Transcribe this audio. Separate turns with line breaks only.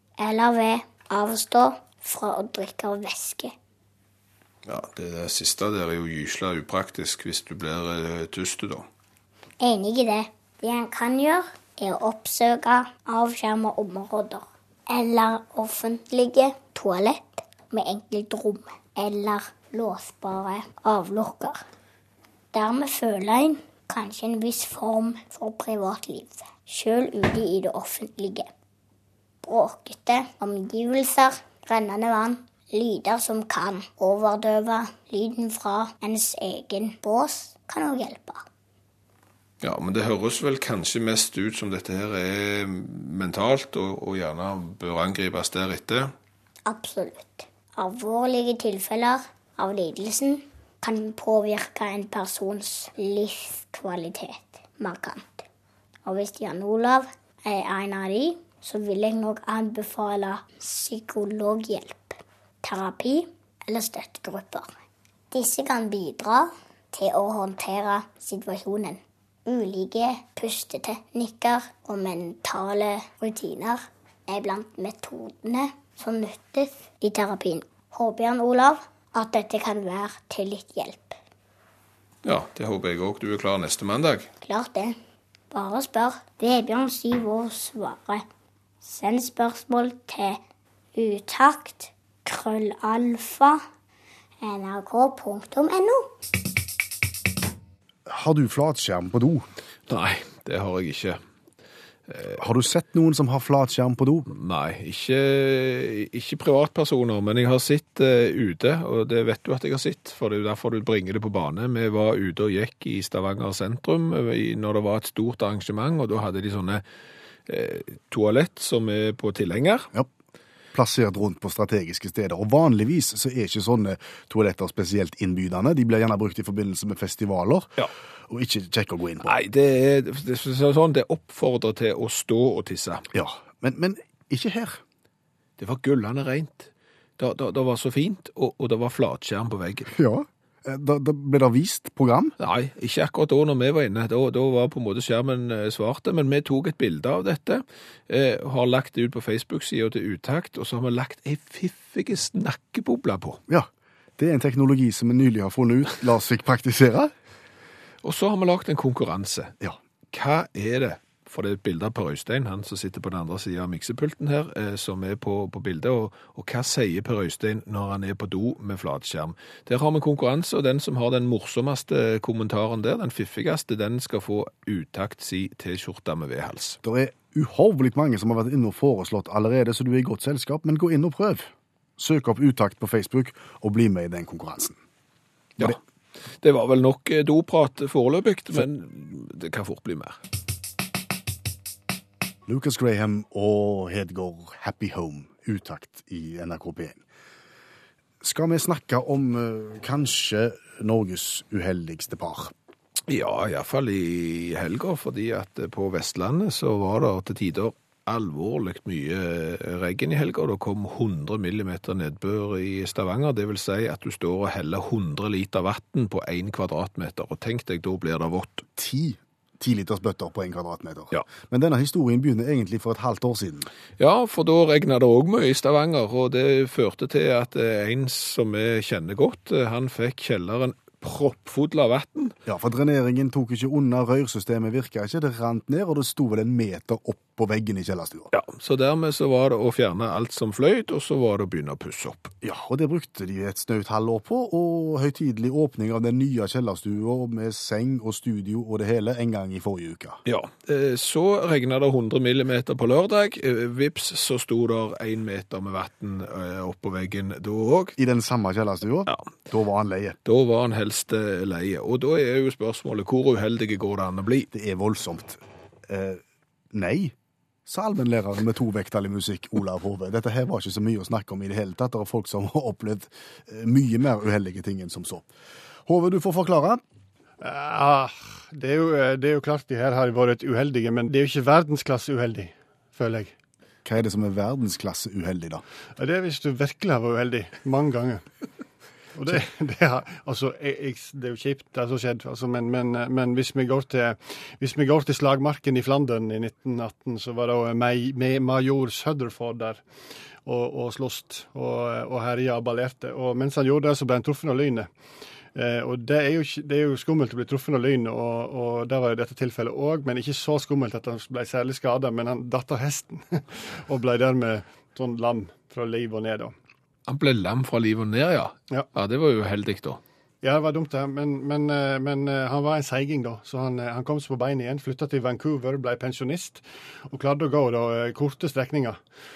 eller ved avstå fra å drikke væske.
Ja, Det siste der er jo gysla upraktisk hvis du blir eh, tyst, da.
Enig i det. Det en kan gjøre, er å oppsøke avskjerma områder. Eller offentlige toalett med enkelt rom. Eller låsbare avlukker. Dermed føler en kanskje en viss form for privatliv, sjøl ute i det offentlige. Bråkete omgivelser, rennende vann, lyder som kan overdøve lyden fra ens egen bås, kan òg hjelpe.
Ja, men det høres vel kanskje mest ut som dette her er mentalt, og, og gjerne bør angripes deretter.
Absolutt. Alvorlige tilfeller av lidelsen kan påvirke en persons livskvalitet markant. Og hvis Jan Olav er en av de, så vil jeg nok anbefale psykologhjelp, terapi eller støttegrupper. Disse kan bidra til å håndtere situasjonen. Ulike pusteteknikker og mentale rutiner er blant metodene som nyttes i terapien. Håper Jan Olav at dette kan være til litt hjelp.
Ja, det håper jeg òg. Du er klar neste mandag?
Klart det. Bare spør. Vebjørn Syv år svarer. Send spørsmål til utakt krøllalfa nrk.no.
Har du flatskjerm på do?
Nei, det har jeg ikke.
Har du sett noen som har flatskjerm på do?
Nei, ikke, ikke privatpersoner, men jeg har sett uh, ute, og det vet du at jeg har sett, for det er derfor du bringer det på bane. Vi var ute og gikk i Stavanger sentrum eh, i- når det var et stort arrangement, og da hadde de sånne uh, toalett som er på tilhenger.
Ja. Plassert rundt på strategiske steder. Og vanligvis så er ikke sånne toaletter spesielt innbydende. De blir gjerne brukt i forbindelse med festivaler,
Ja.
og ikke kjekke å gå inn på.
Nei, det er, det er sånn, det oppfordrer til å stå og tisse.
Ja, men, men ikke her.
Det var gullende rent. Det, det, det var så fint, og, og det var flatskjerm på veggen.
Ja. Eh, Da, da ble det vist program.
Nei, ikke akkurat da når vi var inne. Da, da var på en måte skjermen eh, svarte, men vi tok et bilde av dette, eh, har lagt det ut på Facebook-sida til Utakt, og så har vi lagt ei fiffig snakkeboble på.
Ja. Det er en teknologi som vi nylig har funnet ut. Lars fikk praktisere.
Og så har vi lagt en konkurranse.
Ja.
Hva er det? For det er et bilde av Per Øystein, han som sitter på den andre sida av miksepulten her, eh, som er på, på bildet. Og, og hva sier Per Øystein når han er på do med flatskjerm? Der har vi konkurranse, og den som har den morsomste kommentaren der, den fiffigste, den skal få utakt si T-skjorte med V-hals.
Det er uhorvelig mange som har vært inne og foreslått allerede, så du er i godt selskap, men gå inn og prøv. Søk opp Utakt på Facebook og bli med i den konkurransen.
Ja. Det var vel nok eh, doprat foreløpig, men det kan fort bli mer.
Lucas Graham og Hedgård Happy Home, Utakt i NRK P1. skal vi snakke om eh, kanskje Norges uheldigste par.
Ja, iallfall i helga, fordi at på Vestlandet så var det til tider alvorlig mye regn i helga. Det kom 100 millimeter nedbør i Stavanger. Det vil si at du står og heller 100 liter vann på 1 kvadratmeter. Og tenk deg, da blir det vått.
Ti tiliters bøtter på en kvadratmeter.
Ja.
Men denne historien begynner egentlig for et halvt år siden.
Ja, for da regna det òg mye i Stavanger, og det førte til at eh, en som vi kjenner godt, eh, han fikk kjelleren proppfull av vann.
Ja, for dreneringen tok ikke unna, rørsystemet virka ikke, det rant ned, og det sto vel en meter opp på veggen i kjellerstua.
Ja, så dermed så var det å fjerne alt som fløyt, og så var det å begynne å pusse opp.
Ja, og det brukte de et snaut halvår på, og høytidelig åpning av den nye kjellerstua med seng og studio og det hele en gang i forrige uke.
Ja, eh, så regna det 100 millimeter på lørdag. Eh, Vips, så sto der én meter med vann oppå veggen da òg.
I den samme kjellerstua,
Ja.
da var han leie.
Da var han helst eh, leie. Og da er jo spørsmålet hvor uheldige går det an å bli?
Det er voldsomt. Eh, nei, sa allmennlæreren med tovektig musikk, Olav Hove. Dette her var ikke så mye å snakke om i det hele tatt. Det er folk som har opplevd eh, mye mer uheldige ting enn som så. Hove, du får forklare.
Ah, det, er jo, det er jo klart de her har vært uheldige, men det er jo ikke verdensklasse uheldig, føler jeg.
Hva er det som er verdensklasse uheldig, da?
Det er hvis du virkelig har vært uheldig mange ganger. Og det, det, er, altså, jeg, det er jo kjipt, det som har skjedd, altså, men, men, men hvis, vi til, hvis vi går til slagmarken i Flandern i 1918, så var det med, med major Sutherford der og, og sloss og, og herja og ballerte. Og mens han gjorde det, så ble han truffet av lynet. Eh, og det er, jo, det er jo skummelt å bli truffet av lyn, og, og det var jo dette tilfellet òg, men ikke så skummelt at han ble særlig skada. Men han datt av hesten og ble dermed sånn lam fra liv og ned. da.
Han ble lam fra livet og ned, ja.
Ja.
Ja, det var jo uheldig, da.
Ja, det var dumt, det. Men, men, eh, men eh, han var en seiging, da. Så han, eh, han kom seg på beina igjen, flytta til Vancouver, ble pensjonist og klarte å gå da, korte strekninger.